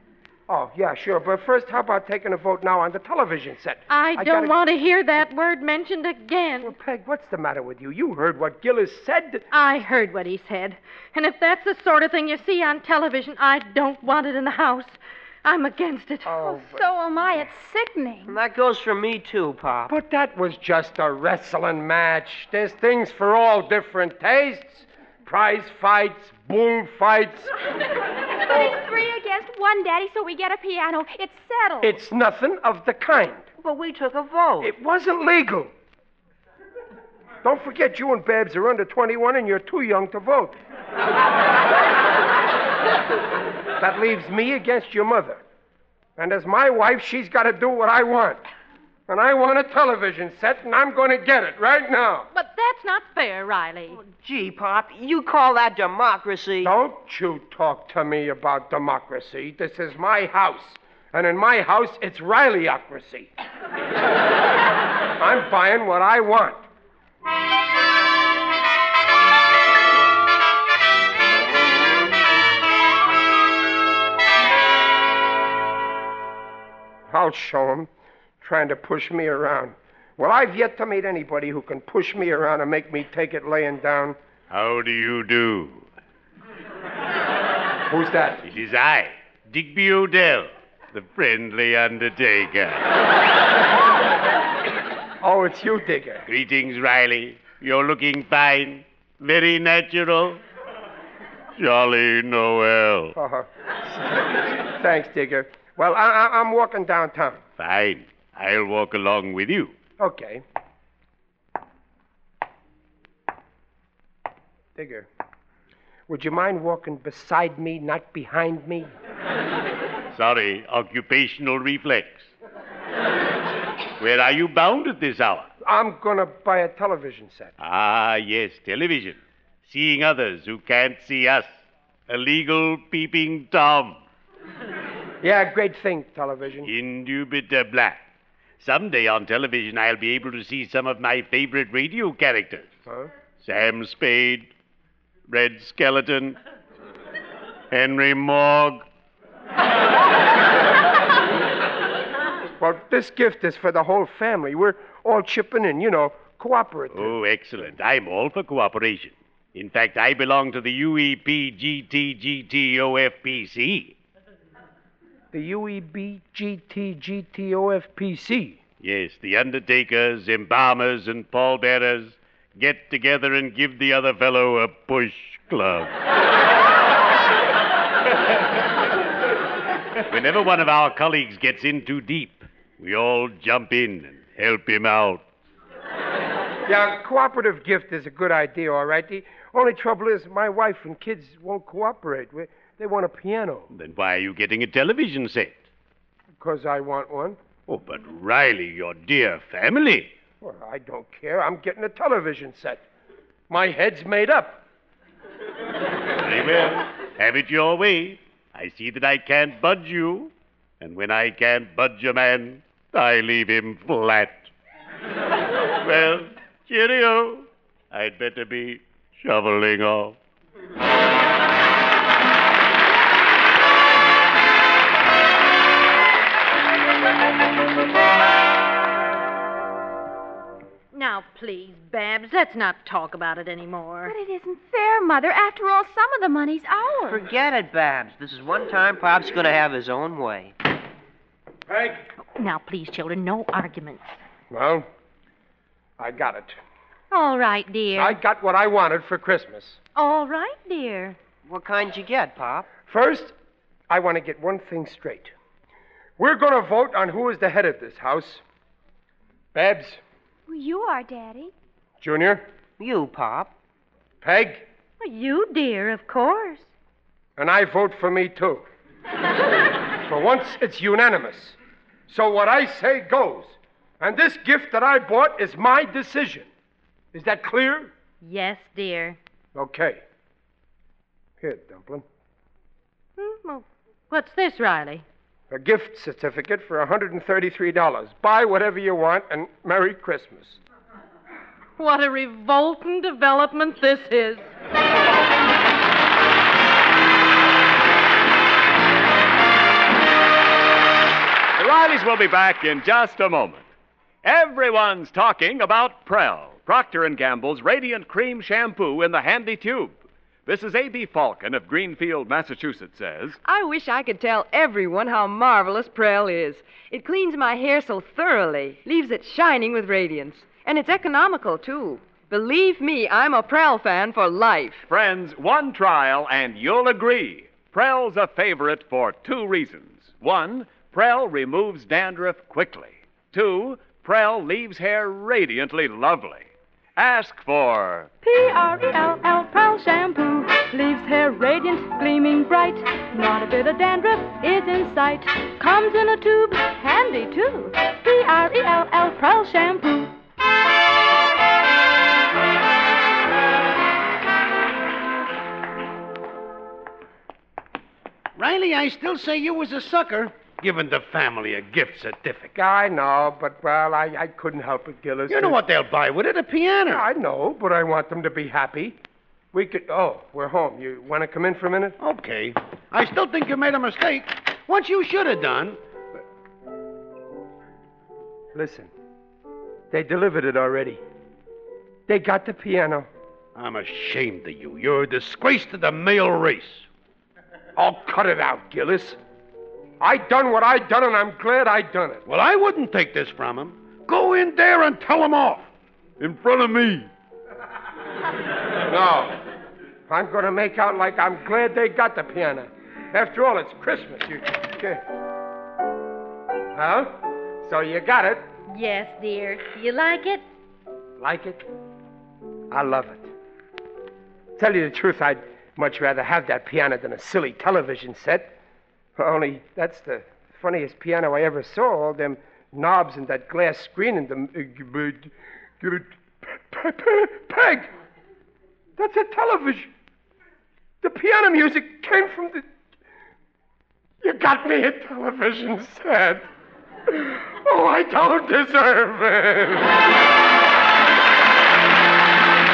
Oh, yeah, sure. But first, how about taking a vote now on the television set? I, I gotta- don't want to hear that word mentioned again. Well, Peg, what's the matter with you? You heard what Gillis said. I heard what he said. And if that's the sort of thing you see on television, I don't want it in the house. I'm against it. Oh, but, So am I. It's sickening. And that goes for me, too, Pop. but that was just a wrestling match. There's things for all different tastes prize fights, bull fights. But it's three against one, Daddy, so we get a piano. It's settled. It's nothing of the kind. But we took a vote. It wasn't legal. Don't forget, you and Babs are under 21 and you're too young to vote. that leaves me against your mother. And as my wife, she's got to do what I want. And I want a television set, and I'm going to get it right now. But that's not fair, Riley. Gee, Pop, you call that democracy? Don't you talk to me about democracy. This is my house. And in my house, it's Rileyocracy. I'm buying what I want. I'll show 'em, Trying to push me around. Well, I've yet to meet anybody who can push me around and make me take it laying down. How do you do? Who's that? It is I, Digby Odell, the friendly undertaker. Oh, it's you, Digger. Greetings, Riley. You're looking fine. Very natural. Jolly Noel. Uh-huh. Thanks, Digger. Well, I, I, I'm walking downtown. Fine. I'll walk along with you. Okay. Digger, would you mind walking beside me, not behind me? Sorry, occupational reflex. Where are you bound at this hour? I'm gonna buy a television set. Ah, yes, television. Seeing others who can't see us. A legal peeping Tom. Yeah, great thing, television. Indubitable. Someday on television, I'll be able to see some of my favorite radio characters Huh? Sam Spade, Red Skeleton, Henry Morg. Well, this gift is for the whole family. We're all chipping in, you know, cooperative. Oh, excellent. I'm all for cooperation. In fact, I belong to the E UEPGTGTOFPC. The UEBGTGTOFPC. Yes, the undertakers, embalmers, and pallbearers get together and give the other fellow a push club. Whenever one of our colleagues gets in too deep, we all jump in and help him out. Yeah, cooperative gift is a good idea, all right. The only trouble is my wife and kids won't cooperate. We, they want a piano Then why are you getting a television set? because I want one. Oh, but Riley, your dear family. Well, I don't care. I'm getting a television set. My head's made up. Very well. Have it your way. I see that I can't budge you. And when I can't budge a man, I leave him flat. well, cheerio. I'd better be shoveling off. Now, please, Babs, let's not talk about it anymore. But it isn't fair, Mother. After all, some of the money's ours. Forget it, Babs. This is one time Pop's gonna have his own way. Peg? Now, please, children, no arguments. Well, I got it. All right, dear. I got what I wanted for Christmas. All right, dear. What kind you get, Pop? First, I want to get one thing straight. We're going to vote on who is the head of this house. Babs, Well, you are, Daddy. Junior, You, Pop. Peg, Well, you, dear, of course. and I vote for me too. for once, it's unanimous. So what I say goes. And this gift that I bought is my decision. Is that clear? Yes, dear. Okay. Here, Dumplin. Hmm, well, what's this, Riley? A gift certificate for $133. Buy whatever you want and Merry Christmas. What a revolting development this is. The Rileys will be back in just a moment. Everyone's talking about Prel, Procter & Gamble's Radiant Cream Shampoo in the handy tube. This is A.B. Falcon of Greenfield, Massachusetts says, I wish I could tell everyone how marvelous Prel is. It cleans my hair so thoroughly, leaves it shining with radiance. And it's economical, too. Believe me, I'm a Prel fan for life. Friends, one trial and you'll agree. Prel's a favorite for two reasons. One, Prel removes dandruff quickly. Two, Prel leaves hair radiantly lovely. Ask for E P-R-E-L-L, Pearl Shampoo. Leaves hair radiant, gleaming bright. Not a bit of dandruff is in sight. Comes in a tube, handy too. E P-R-E-L-L, Pearl Shampoo. Riley, I still say you was a sucker giving the family a gift certificate. I know, but well, I, I couldn't help it, Gillis. You know what they'll buy with it? A piano. I know, but I want them to be happy. We could. Oh, we're home. You want to come in for a minute? Okay. I still think you made a mistake. What you should have done. Listen, they delivered it already. They got the piano. I'm ashamed of you. You're a disgrace to the male race. Oh, cut it out, Gillis. I done what I done, and I'm glad I done it. Well, I wouldn't take this from him. Go in there and tell him off. In front of me. No, I'm going to make out like I'm glad they got the piano. After all, it's Christmas. You. Okay. Huh? So you got it. Yes, dear. Do you like it? Like it? I love it. Tell you the truth, I'd much rather have that piano than a silly television set. Only that's the funniest piano I ever saw. All them knobs and that glass screen and uh, the. Peg! That's a television! The piano music came from the. You got me a television set! Oh, I don't deserve it!